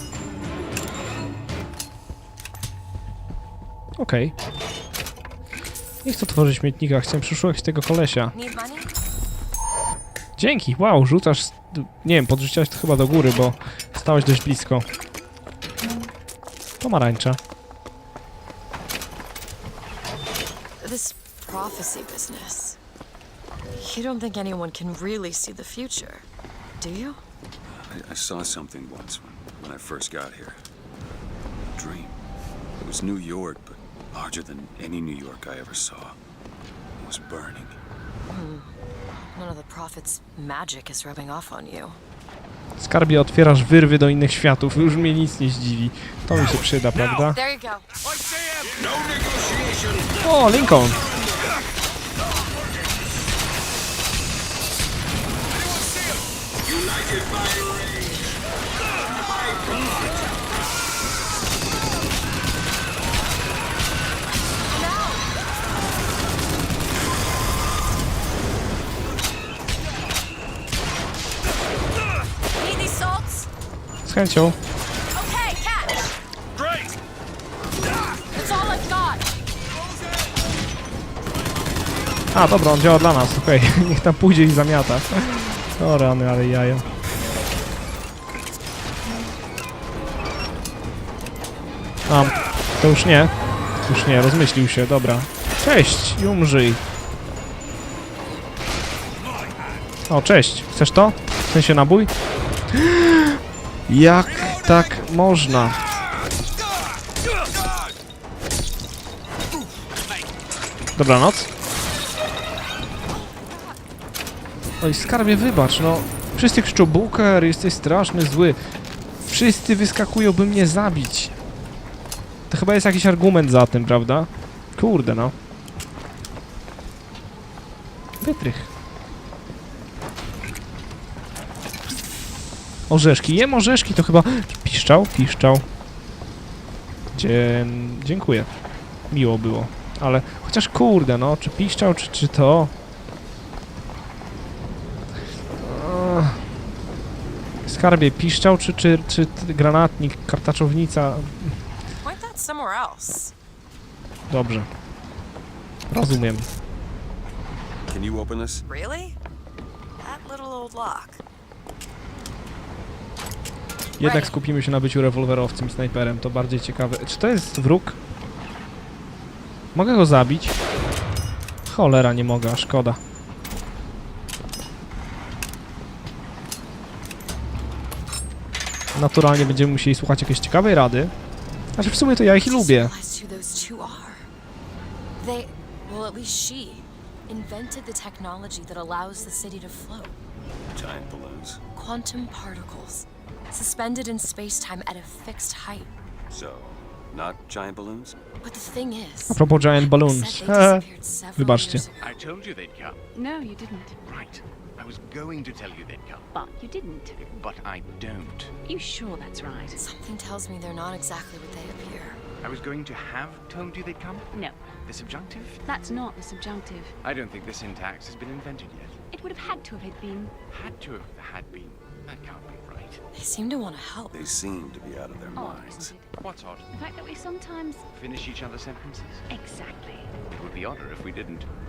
Okej. Nie chcę tworzyć śmietnika, chcę przeszukać tego kolesia. Dzięki, wow, rzucasz... Nie wiem, podrzuciłeś to chyba do góry, bo stałeś dość blisko. Pomarańcza. This prophecy business. You don't think anyone can really see the future, do you? I, I saw something once when, when I first got here. A dream. It was New York, but larger than any New York I ever saw. It was burning. None Skarbie, otwierasz wyrwy do innych światów, już mnie nic nie zdziwi. To mi się przyda, prawda? There you go. O, Lincoln! Need Z chęcią. Okay. A, dobra, on działa dla nas, okej. Niech tam pójdzie i zamiata. O rany, ale jaja. A, to już nie. Już nie, rozmyślił się, dobra. Cześć i umrzyj. O, cześć. Chcesz to? W sensie nabój? Jak tak można? Dobranoc. Oj, skarbie, wybacz, no. Wszyscy krzyczą, Booker, jesteś straszny, zły. Wszyscy wyskakują, by mnie zabić. To chyba jest jakiś argument za tym, prawda? Kurde, no. Wytrych. Orzeszki. Jem orzeszki, to chyba... Piszczał? Piszczał. Dzie... Dziękuję. Miło było. Ale chociaż kurde, no, czy piszczał, czy, czy to... Skarbie, piszczał, czy, czy, czy granatnik, kartaczownica? Dobrze. Rozumiem. Can you open this? Really? That little old lock. Jednak skupimy się na byciu rewolwerowcem i snajperem, to bardziej ciekawe. Czy to jest wróg? Mogę go zabić? Cholera, nie mogę, szkoda. Naturalnie będziemy musieli słuchać jakiejś ciekawej rady. Znaczy w sumie to ja ich lubię. They, well, at least she, invented the technology that allows the city to float. Giant balloons. Quantum particles, suspended in space-time at a fixed height. So, not giant balloons? But the thing is, A propos Giant Balloons. they Hehe. disappeared Wybaczcie. I told you they'd come. No, you didn't. Right. I was going to tell you they'd come. But you didn't. But I don't. Are You sure that's right? Something tells me they're not exactly what they appear. I was going to have told you they'd come. No, The subjunctive? that's not the subjunctive. I don't think the syntax has been invented yet. It would have had to have been. Had to have had been. That can't be right. They seem to want to help. They seem to be out of their Odd, minds. What's odd? The fact that we sometimes. Finish each other's sentences? Exactly. It would be odder if we didn't.